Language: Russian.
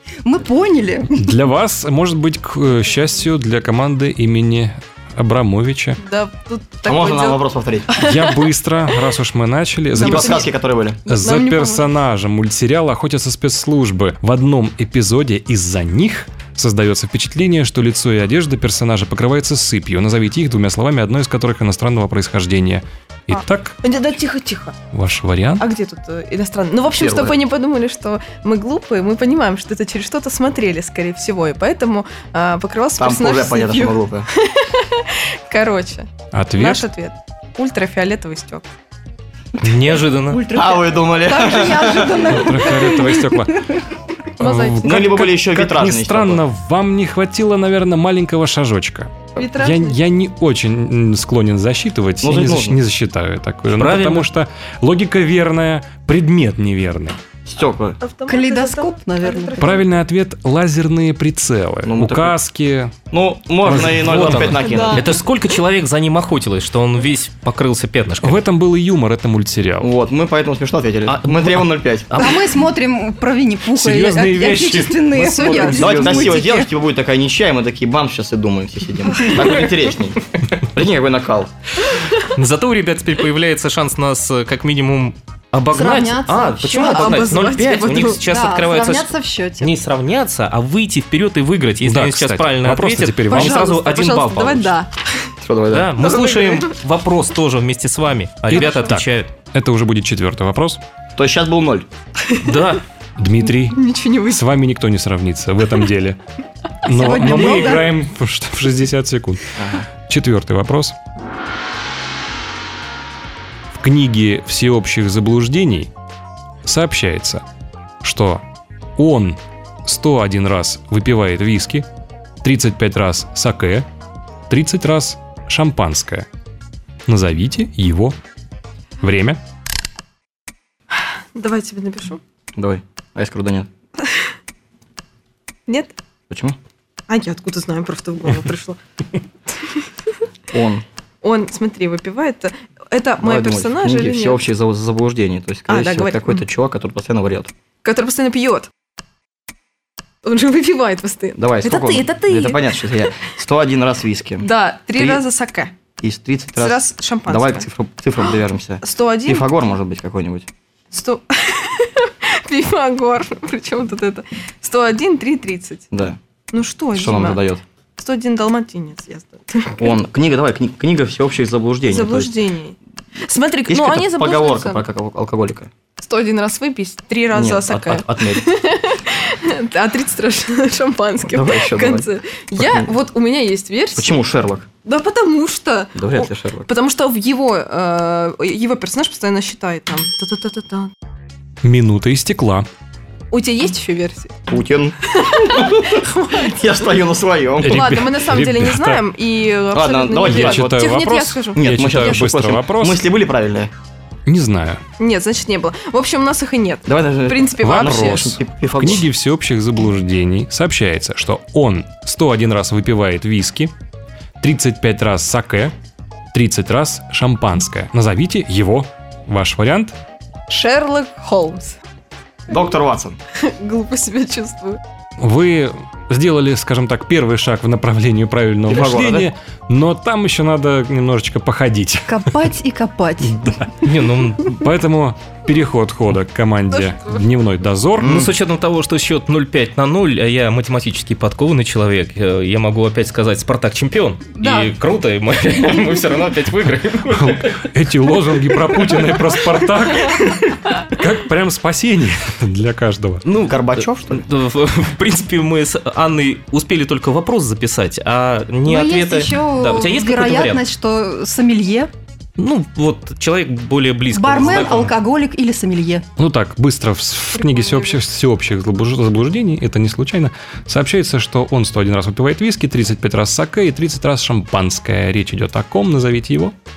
Мы поняли. Для вас, может быть, к э, счастью, для команды имени Абрамовича. Да, тут А такое можно нам дело. вопрос повторить? Я быстро, раз уж мы начали, за, И Нам перс- подсказки, которые были. за Нам не поможет. персонажем мультсериала охотятся спецслужбы. В одном эпизоде из-за них создается впечатление, что лицо и одежда персонажа покрывается сыпью. Назовите их двумя словами, одно из которых иностранного происхождения. А. Итак, Да, да, тихо, тихо. ваш вариант. А где тут э, иностранный? Ну, в общем, чтобы вы не подумали, что мы глупые, мы понимаем, что это через что-то смотрели, скорее всего, и поэтому а, покрывался Там персонаж уже понятно, что сетью. мы глупые. Короче, наш Ответ. ответ. Ультрафиолетовый стек. Неожиданно. А вы думали? Так же неожиданно. Ультрафиолетовое стекла. Мозаика. Ну, либо были еще как ни витражные. странно, вам не хватило, наверное, маленького шажочка. Я, Витражный. я не очень м, склонен засчитывать, Ну, я не, нужно. защ- не засчитаю такое. Ну, Правильно. потому что логика верная, предмет неверный. Стекла. Автомат Калейдоскоп, это- наверное. Ультрафиолет. Правильный ответ – лазерные прицелы, Ну, мы так- указки. Ну, можно и Вот 0,25 оно. накинуть. Это сколько человек за ним охотилось, что он весь покрылся пятнышками? В этом был и юмор, это мультсериал. Вот, мы поэтому смешно ответили. А, Мы требуем 0,5. А мы смотрим про Винни-Пуха и Серьезные о- вещи. отечественные Мы смотрим судьи. Давайте красиво мультики. делать, типа будет такая ничья, и мы такие бам, сейчас и думаем все сидим. Так будет интересней. Прикинь, какой накал. Зато у ребят теперь появляется шанс нас э, как минимум обогнать. Сравняться. А, почему Чё, обогнать? обозвать 0,5. У его них друг. сейчас Да, открывается... сравняться в счете. Не сравняться, а выйти вперед и выиграть. Если Да, они сейчас кстати, правильно вопрос-то ответят, теперь вам. они сразу Пожалуйста, один балл пожалуйста, давай получат. да. Что, давай, Да, да. мы слушаем вопрос тоже вместе с вами, а И- ребята так. отвечают. Это уже будет четвертый вопрос. То есть сейчас был 0. Да, Дмитрий, Ничего не с выйдет. вами никто не сравнится в этом деле. Но, Сегодня но мы много. играем в ш- в 60 секунд. Четвертый вопрос. В книге всеобщих заблуждений сообщается, что он 101 раз выпивает виски, 35 раз саке, 30 раз шампанское. Назовите его время. Давай я тебе напишу. Давай. А я скажу, да нет. Нет? Почему? А я откуда знаю, просто в голову пришло. Он. Он, смотри, выпивает. э, Это мой Давай думать. персонаж Книги или нет? всеобщие за- заблуждения. То есть, А, скорее да, всего, говори. какой-то Мгм. чувак, который постоянно врет. Который постоянно пьет. Он же выпивает постоянно. Давай, Это сколько ты, он- это ты. Это понятно, что это я. 101 раз виски. Да, три Ты- раза саке. И 30 раз... Раз шампанское. Давай к цифру- к цифрам привяжемся. 101, Пифагор, может быть, какой-нибудь. 100... Пифагор. Причем тут это? 101, 3, 30. Да. Ну что, Что нам Дима? это дает? 101 далматинец, я знаю. Он. Книга, давай, кни- книга всеобщих заблуждений. То есть, Заблуждений. Смотри, Есть ну они какая-то поговорка заблуждаются. про как- алкоголика? 101 раз выпить, 3 раза Нет, от- саке. от- отмерь. А 30 раз шампанским Давай в ещё, конце. Я, Как мы- вот у меня есть версия. Почему Шерлок? Да потому что... Да вряд О, ли Шерлок. Потому что в его, э, его персонаж постоянно считает там... та-та-та-та-та. Минута истекла. У тебя есть еще версия? Путин. Я стою на своем. Ребя- Ладно, мы на самом деле не ребята. знаем, и абсолютно не давайте важно. Я вот читаю Тем- Нет, я вопрос. скажу. я Нет, мы читаю сейчас быстро вопрос. Мысли были правильные? Не знаю. Нет, значит, не было. В общем, у нас их и нет. Давай даже... В принципе, вообще. Вопрос. В Пифагор. книге всеобщих заблуждений сообщается, что он 101 раз выпивает виски, 35 раз саке, 30 раз шампанское. Назовите его. Ваш вариант? Шерлок Холмс. Доктор Ватсон. Глупо себя чувствую. Вы сделали, скажем так, первый шаг в направлении правильного Пифагора, мышления, но там еще надо немножечко походить. Копать и копать. не, ну, Поэтому переход хода к команде «Дневной дозор». ну, с учетом того, что счет 0-5 на 0, а я математически подкованный человек, э, я могу опять сказать «Спартак чемпион». Да. И круто, и мы, мы все равно опять выиграем. Эти лозунги про Путина и про Спартак как прям спасение для каждого. Ну, Горбачев, что ли? В- в- принципе, мы с Анной успели только вопрос записать, а не Но ответы. есть еще Да, у тебя есть какой-то вариант? вероятность, что сомелье, Ну, вот человек более близко. бармен, знаком. алкоголик или сомелье. Ну так, быстро в, в книге всеобщих, всеобщих заблуж- заблуждений, это не случайно, сообщается, что он 101 раз выпивает виски, 35 раз саке и 30 раз шампанское. Речь идет о ком, назовите его.